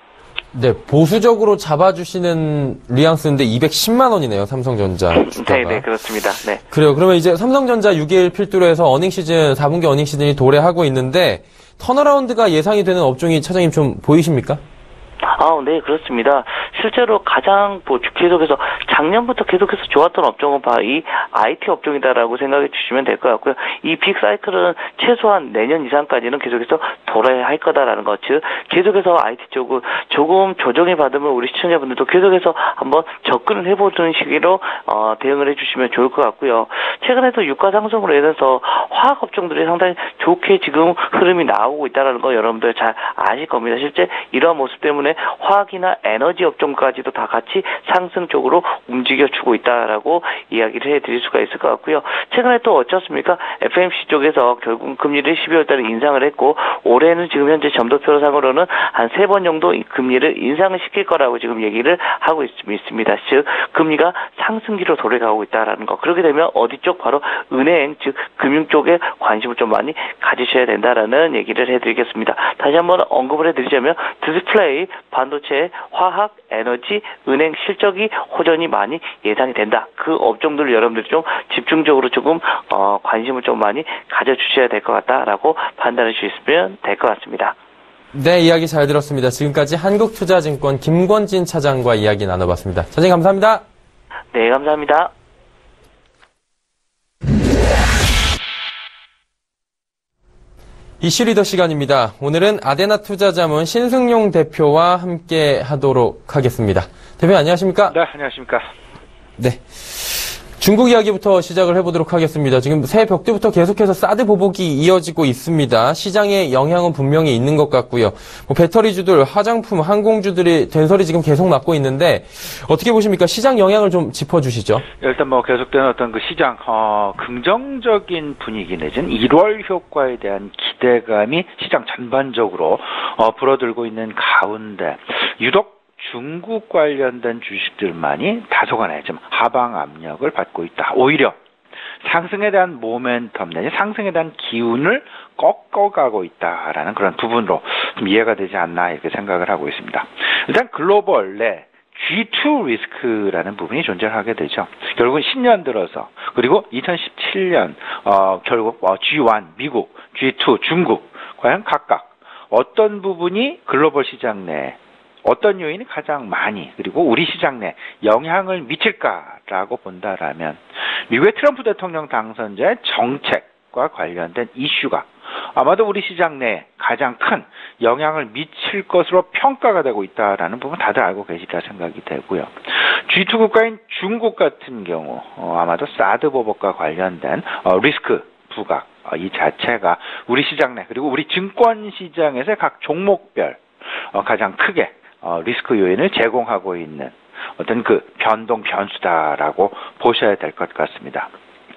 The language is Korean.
네, 보수적으로 잡아주시는 뉘앙스인데 210만 원이네요, 삼성전자 주가가. 네, 네, 그렇습니다. 네. 그래요. 그러면 이제 삼성전자 6일 필두로 해서 어닝 시즌, 4분기 어닝 시즌이 도래하고 있는데 턴어라운드가 예상이 되는 업종이 차장님 좀 보이십니까? 아, 네, 그렇습니다. 실제로 가장 뭐 계속해서 작년부터 계속해서 좋았던 업종은 바로 이 IT 업종이다라고 생각해 주시면 될 것 같고요. 이 빅 사이클은 최소한 내년 이상까지는 계속해서 돌아야 할 거다라는 것. 즉, 계속해서 IT 쪽은 조금 조정이 받으면 우리 시청자분들도 계속해서 한번 접근을 해보는 시기로 어, 대응을 해주시면 좋을 것 같고요. 최근에도 유가 상승으로 인해서 화학 업종들이 상당히 좋게 지금 흐름이 나오고 있다는 거 여러분들 잘 아실 겁니다. 실제 이러한 모습 때문에 화학이나 에너지 업종까지도 다 같이 상승 쪽으로 움직여주고 있다라고 이야기를 해드릴 수가 있을 것 같고요. 최근에 또 어쩌습니까? FMC 쪽에서 결국 금리를 12월 달에 인상을 했고 올해는 지금 현재 점도표상으로는 한 세 번 정도 금리를 인상을 시킬 거라고 지금 얘기를 하고 있습니다. 즉 금리가 상승기로 돌아가고 있다라는 거. 그렇게 되면 어디 쪽 바로 은행 즉 금융 쪽에 관심을 좀 많이 가지셔야 된다라는 얘기를 해드리겠습니다. 다시 한번 언급을 해드리자면 디스플레이, 반도체, 화학, 에너지, 은행 실적이 호전이 많이 예상이 된다. 그 업종들을 여러분들이 좀 집중적으로 조금 어, 관심을 좀 많이 가져주셔야 될 것 같다라고 판단해 주시면 될 것 같습니다. 네, 이야기 잘 들었습니다. 지금까지 한국투자증권 김권진 차장과 이야기 나눠봤습니다. 차장님 감사합니다. 네, 감사합니다. 이슈 리더 시간입니다. 오늘은 아데나 투자자문 신승용 대표와 함께 하도록 하겠습니다. 대표 안녕하십니까? 네, 안녕하십니까. 네. 중국 이야기부터 시작을 해보도록 하겠습니다. 지금 새벽 때부터 계속해서 사드 보복이 이어지고 있습니다. 시장에 영향은 분명히 있는 것 같고요. 뭐 배터리주들, 화장품, 항공주들이 된설이 지금 계속 맞고 있는데 어떻게 보십니까? 시장 영향을 좀 짚어주시죠. 일단 뭐 계속되는 어떤 그 시장 어, 긍정적인 분위기 내지는 1월 효과에 대한 기대감이 시장 전반적으로 어, 불어들고 있는 가운데 유독 중국 관련된 주식들만이 다소간에 좀 하방 압력을 받고 있다. 오히려 상승에 대한 모멘텀 내지 상승에 대한 기운을 꺾어가고 있다라는 그런 부분으로 좀 이해가 되지 않나 이렇게 생각을 하고 있습니다. 일단 글로벌 내 G2 리스크라는 부분이 존재하게 되죠. 결국은 10년 들어서 그리고 2017년 어, 결국 어, G1 미국, G2 중국 과연 각각 어떤 부분이 글로벌 시장 내 어떤 요인이 가장 많이 그리고 우리 시장 내 영향을 미칠까라고 본다라면 미국의 트럼프 대통령 당선자의 정책과 관련된 이슈가 아마도 우리 시장 내 가장 큰 영향을 미칠 것으로 평가가 되고 있다라는 부분 다들 알고 계시다 생각이 되고요. G2 국가인 중국 같은 경우 어, 아마도 사드 보복과 관련된 어, 리스크 부각 어, 이 자체가 우리 시장 내 그리고 우리 증권 시장에서 각 종목별 어, 가장 크게 어, 리스크 요인을 제공하고 있는 어떤 그 변동 변수다라고 보셔야 될 것 같습니다.